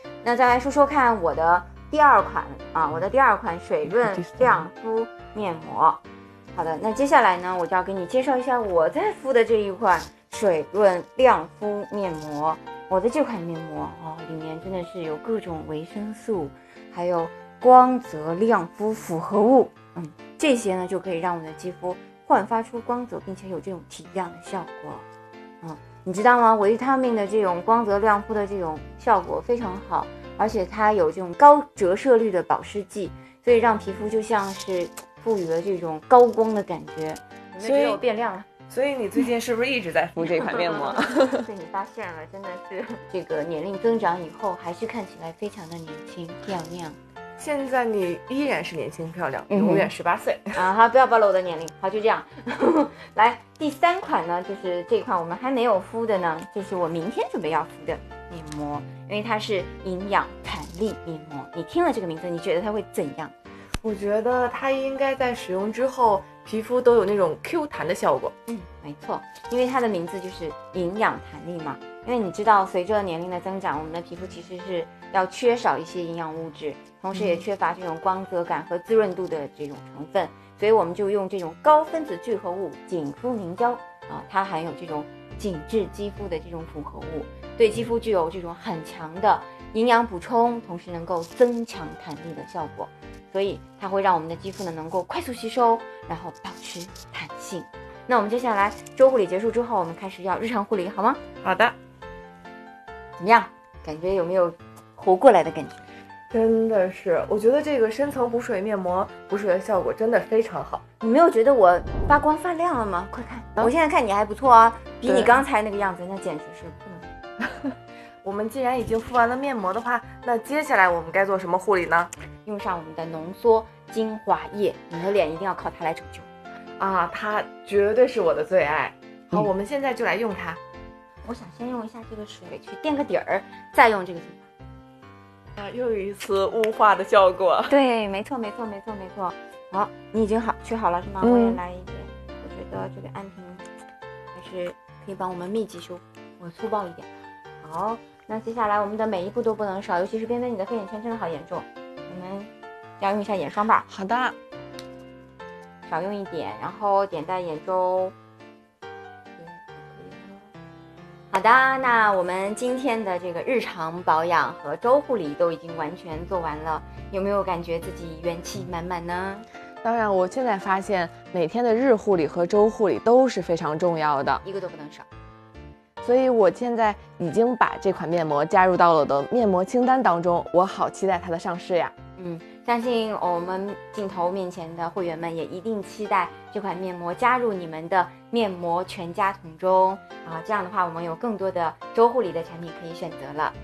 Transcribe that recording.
那再来说说看我的第二款啊，我的第二款水润亮肤面膜。好的，那接下来呢，我就要给你介绍一下我在敷的这一款水润亮肤面膜。我的这款面膜哦，里面真的是有各种维生素，还有光泽亮肤复合物，嗯，这些呢就可以让我们的肌肤焕发出光泽，并且有这种提亮的效果。嗯，你知道吗？维他命的这种光泽亮肤的这种效果非常好，而且它有这种高折射率的保湿剂，所以让皮肤就像是赋予了这种高光的感觉。你们所以觉得我变亮了？所以你最近是不是一直在敷这款面膜？被你发现了，真的是这个年龄增长以后，还是看起来非常的年轻漂亮。现在你依然是年轻漂亮，永远十八岁。啊，好，不要暴露我的年龄。好，就这样。来，第三款呢，就是这款我们还没有敷的呢，就是我明天准备要敷的面膜，因为它是营养弹力面膜。你听了这个名字，你觉得它会怎样？我觉得它应该在使用之后，皮肤都有那种 Q 弹的效果。嗯，没错，因为它的名字就是营养弹力嘛。因为你知道，随着年龄的增长，我们的皮肤其实是要缺少一些营养物质，同时也缺乏这种光泽感和滋润度的这种成分，所以我们就用这种高分子聚合物紧肤凝胶啊，它含有这种紧致肌肤的这种复合物，对肌肤具有这种很强的营养补充，同时能够增强弹力的效果。所以它会让我们的肌肤呢能够快速吸收，然后保持弹性。那我们接下来周护理结束之后，我们开始要日常护理，好吗？好的，怎么样？感觉有没有活过来的感觉？真的是，我觉得这个深层补水面膜补水的效果真的非常好。你没有觉得我发光发亮了吗？快看，嗯我现在看你还不错啊，比你刚才那个样子那简直是不能。我们既然已经敷完了面膜的话，那接下来我们该做什么护理呢？用上我们的浓缩精华液，你的脸一定要靠它来拯救。啊，它绝对是我的最爱。好，嗯我们现在就来用它。我想先用一下这个水去垫个底儿，再用这个精华。啊，又有一次雾化的效果。对，没错，没错，没错，没错。好，你已经好取好了是吗？嗯我也来一点。我觉得这个安瓶还是可以帮我们密集修复，我粗暴一点。好，那接下来我们的每一步都不能少，尤其是边边你的黑眼圈真的好严重，我们要用一下眼霜吧，好的，少用一点，然后点在眼周。好的，那我们今天的这个日常保养和周护理都已经完全做完了，有没有感觉自己元气满满呢？当然，我现在发现每天的日护理和周护理都是非常重要的，一个都不能少。所以我现在已经把这款面膜加入到了我的面膜清单当中，我好期待它的上市呀！嗯，相信我们镜头面前的会员们也一定期待这款面膜加入你们的面膜全家桶中啊！这样的话，我们有更多的周护理的产品可以选择了。